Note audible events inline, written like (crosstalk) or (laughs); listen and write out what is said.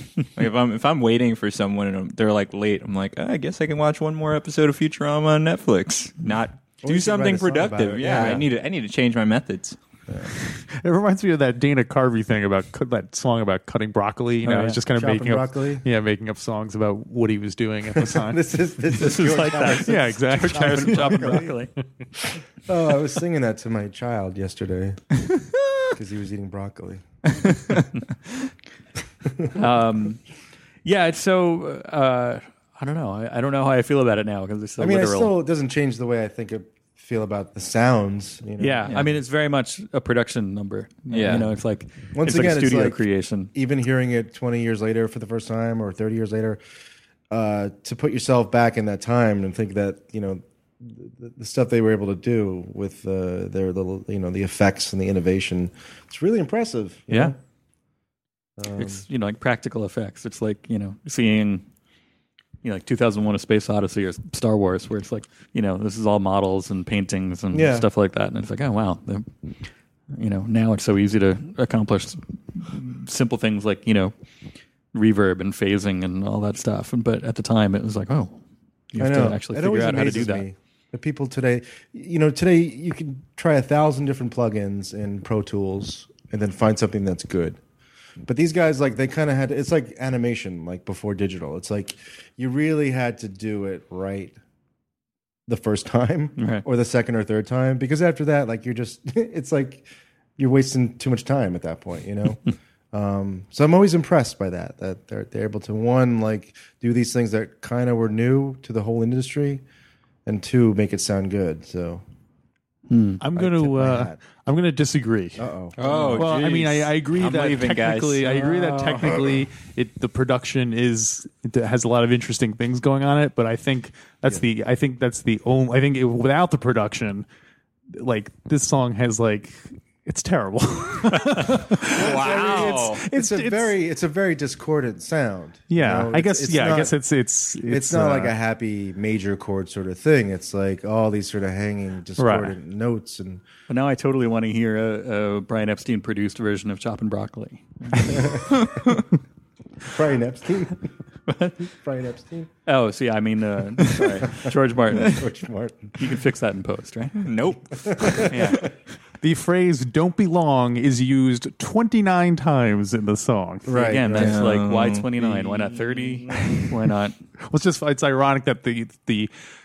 like if I'm if I'm waiting for someone and they're like late, I'm like, "Ah, I guess I can watch one more episode of Futurama on Netflix. Not you do could write something a song about productive. it. Yeah, Yeah. I need to I need to change my methods. It reminds me of that Dana Carvey thing about cut- that song about cutting broccoli. You know, Oh, yeah. it's just kind of Chopping making up, broccoli? yeah, making up songs about what he was doing (laughs) at the time. This is this, is, George like that. Harrison. yeah, exactly. Chopping broccoli. Oh, I was singing that to my child (laughs) yesterday because he was eating broccoli. um, yeah, it's so. Uh, I don't know. I, I don't know how I feel about it now because it's so I mean, literal. I still it doesn't change the way I think of, feel about the sounds. You know? yeah, I mean, it's very much a production number. Yeah. you know, it's like Once it's like again, a it's studio like- creation. Even hearing it 20 years later for the first time or 30 years later, uh, to put yourself back in that time and think that, you know, the, the stuff they were able to do with uh, their little, you know, the effects and the innovation, it's really impressive. you Yeah, know? Um, it's you know like practical effects. It's like you know seeing. You know, like 2001: A Space Odyssey or Star Wars, where it's like, you know, this is all models and paintings and Yeah. stuff like that, and it's like, oh wow, the- you know, now it's so easy to accomplish simple things like you know, reverb and phasing and all that stuff. And but at the time, it was like, oh, you I have know. to actually It figure always out how to do amazes that. me. The people today, you know, today you can try a thousand different plugins in Pro Tools and then find something that's good. But these guys, like, they kind of had it's like animation, like before digital. It's like you really had to do it right the first (laughs) time Right. or the second or third time because after that, like, you're just (laughs) it's like you're wasting too much time at that point, (laughs) you know. Um, so I'm always impressed by that that they're they're able to one like do these things that kind of were new to the whole industry, and two make it sound good. So I'm I tip gonna, my uh, hat. I'm gonna disagree. uh oh, Oh, well, I mean, I, I agree I'm that leaving, guys. Oh, technically, I agree Oh. that technically, it the production is it has a lot of interesting things going on it. But I think that's the I think that's the only I think it, without the production, like this song has like it's terrible. (laughs) Wow. Oh. it's, a very it's a very discordant sound. you yeah, know? I It's- guess it's yeah, not- I guess it's it's it's, It's, not uh, like a happy major chord sort of thing. It's like all these sort of hanging discordant notes and But now I totally want to hear a, a Brian Epstein produced version of Chopping Broccoli. Brian Epstein, Brian Epstein, Oh, see, I mean, uh, (laughs) sorry, George Martin. George Martin. You can fix that in post, right? nope. the phrase "don't be long" is used 29 times in the song. Right, Again, right. that's like why twenty nine? Why Mm. not thirty? Why not? Well, it's just it's ironic that the the